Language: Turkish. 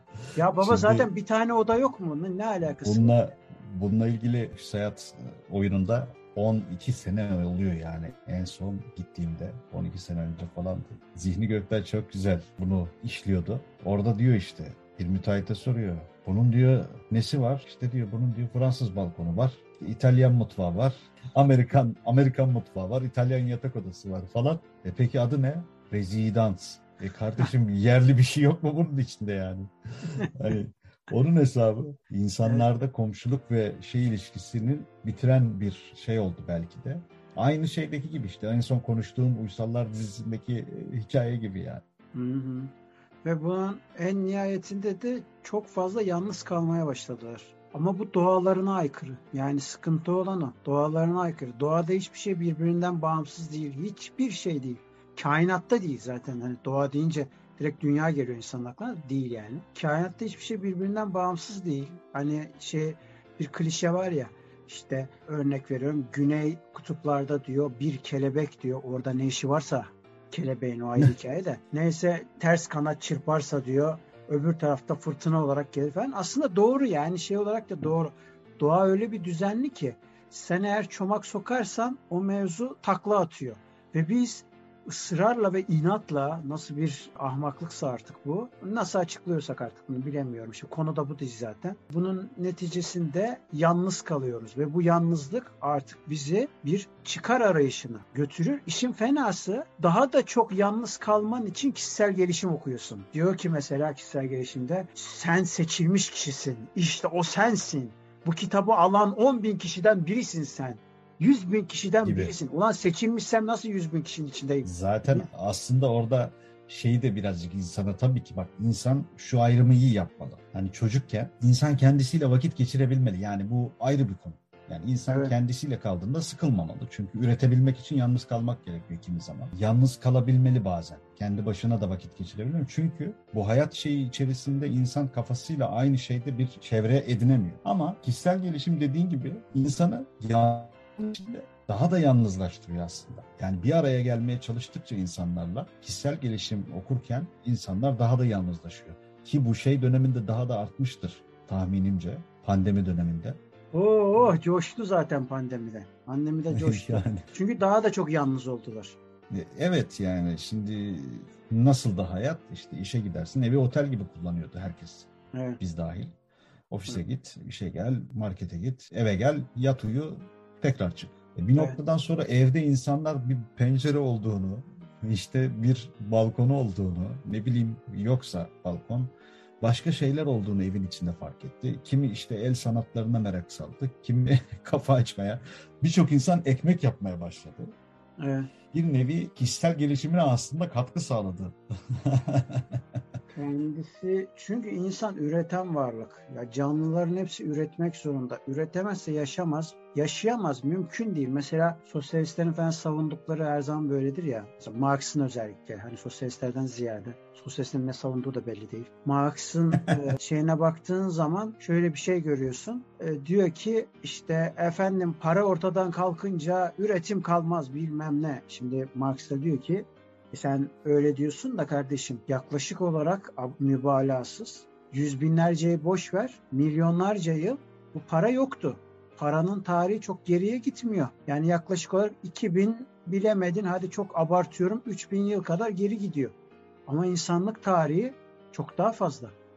ya baba Şimdi, zaten bir tane oda yok mu? Ne, alakası bununla, var? Bununla ilgili Sayat oyununda 12 sene oluyor yani en son gittiğimde 12 sene önce falan. Zihni Gökler çok güzel bunu işliyordu. Orada diyor işte bir müteahhite soruyor. Bunun diyor nesi var? İşte diyor bunun diyor Fransız balkonu var. İtalyan mutfağı var. Amerikan Amerikan mutfağı var. İtalyan yatak odası var falan. E peki adı ne? Rezidans. E kardeşim yerli bir şey yok mu bunun içinde yani? hani onun hesabı insanlarda komşuluk ve şey ilişkisinin bitiren bir şey oldu belki de. Aynı şeydeki gibi işte en son konuştuğum Uysallar dizisindeki e, hikaye gibi yani. Hı hı. Ve bunun en nihayetinde de çok fazla yalnız kalmaya başladılar. Ama bu doğalarına aykırı. Yani sıkıntı olan o. Doğalarına aykırı. Doğada hiçbir şey birbirinden bağımsız değil. Hiçbir şey değil. Kainatta değil zaten. Hani doğa deyince direkt dünya geliyor insanın aklına. Değil yani. Kainatta hiçbir şey birbirinden bağımsız değil. Hani şey bir klişe var ya işte örnek veriyorum güney kutuplarda diyor bir kelebek diyor orada ne işi varsa kelebeğin o ayrı hikaye de. Neyse ters kanat çırparsa diyor öbür tarafta fırtına olarak gelir falan. Aslında doğru yani şey olarak da doğru. Doğa öyle bir düzenli ki sen eğer çomak sokarsan o mevzu takla atıyor. Ve biz ısrarla ve inatla nasıl bir ahmaklıksa artık bu. Nasıl açıklıyorsak artık bunu bilemiyorum. Şimdi konu da bu dizi zaten. Bunun neticesinde yalnız kalıyoruz ve bu yalnızlık artık bizi bir çıkar arayışına götürür. İşin fenası daha da çok yalnız kalman için kişisel gelişim okuyorsun. Diyor ki mesela kişisel gelişimde sen seçilmiş kişisin. İşte o sensin. Bu kitabı alan 10 bin kişiden birisin sen 100 bin kişiden gibi. birisin. Ulan seçilmişsem nasıl 100 bin kişinin içindeyim? Zaten Değil aslında orada şeyi de birazcık insana tabii ki bak insan şu ayrımı iyi yapmalı. Hani çocukken insan kendisiyle vakit geçirebilmeli. Yani bu ayrı bir konu. Yani insan evet. kendisiyle kaldığında sıkılmamalı. Çünkü üretebilmek için yalnız kalmak gerekiyor kimi zaman. Yalnız kalabilmeli bazen. Kendi başına da vakit geçirebilmeli. Çünkü bu hayat şeyi içerisinde insan kafasıyla aynı şeyde bir çevre edinemiyor. Ama kişisel gelişim dediğin gibi insanı ya içinde daha da yalnızlaştırıyor aslında. Yani bir araya gelmeye çalıştıkça insanlarla kişisel gelişim okurken insanlar daha da yalnızlaşıyor. Ki bu şey döneminde daha da artmıştır tahminimce pandemi döneminde. Oo coştu zaten pandemide. Pandemide coştu. yani, Çünkü daha da çok yalnız oldular. e, evet yani şimdi nasıl da hayat işte işe gidersin evi otel gibi kullanıyordu herkes Evet. biz dahil. Ofise Evet. git, işe gel, markete git, eve gel, yat uyu, tekrar çık. E, bir noktadan sonra evde insanlar bir pencere olduğunu, işte bir balkonu olduğunu, ne bileyim yoksa balkon, başka şeyler olduğunu evin içinde fark etti. Kimi işte el sanatlarına merak saldı, kimi kafa açmaya, birçok insan ekmek yapmaya başladı. Evet. Bir nevi kişisel gelişimine aslında katkı sağladı. Kendisi çünkü insan üreten varlık. Ya canlıların hepsi üretmek zorunda. Üretemezse yaşamaz. Yaşayamaz. Mümkün değil. Mesela sosyalistlerin falan savundukları her zaman böyledir ya. Mesela Marx'ın özellikle hani sosyalistlerden ziyade. Sosyalistlerin ne savunduğu da belli değil. Marx'ın e, şeyine baktığın zaman şöyle bir şey görüyorsun. E, diyor ki işte efendim para ortadan kalkınca üretim kalmaz bilmem ne. Şimdi Marx da diyor ki sen öyle diyorsun da kardeşim yaklaşık olarak mübalağasız yüz binlerceyi boş ver milyonlarca yıl bu para yoktu. Paranın tarihi çok geriye gitmiyor. Yani yaklaşık olarak 2000 bilemedin hadi çok abartıyorum 3000 yıl kadar geri gidiyor. Ama insanlık tarihi çok daha fazla.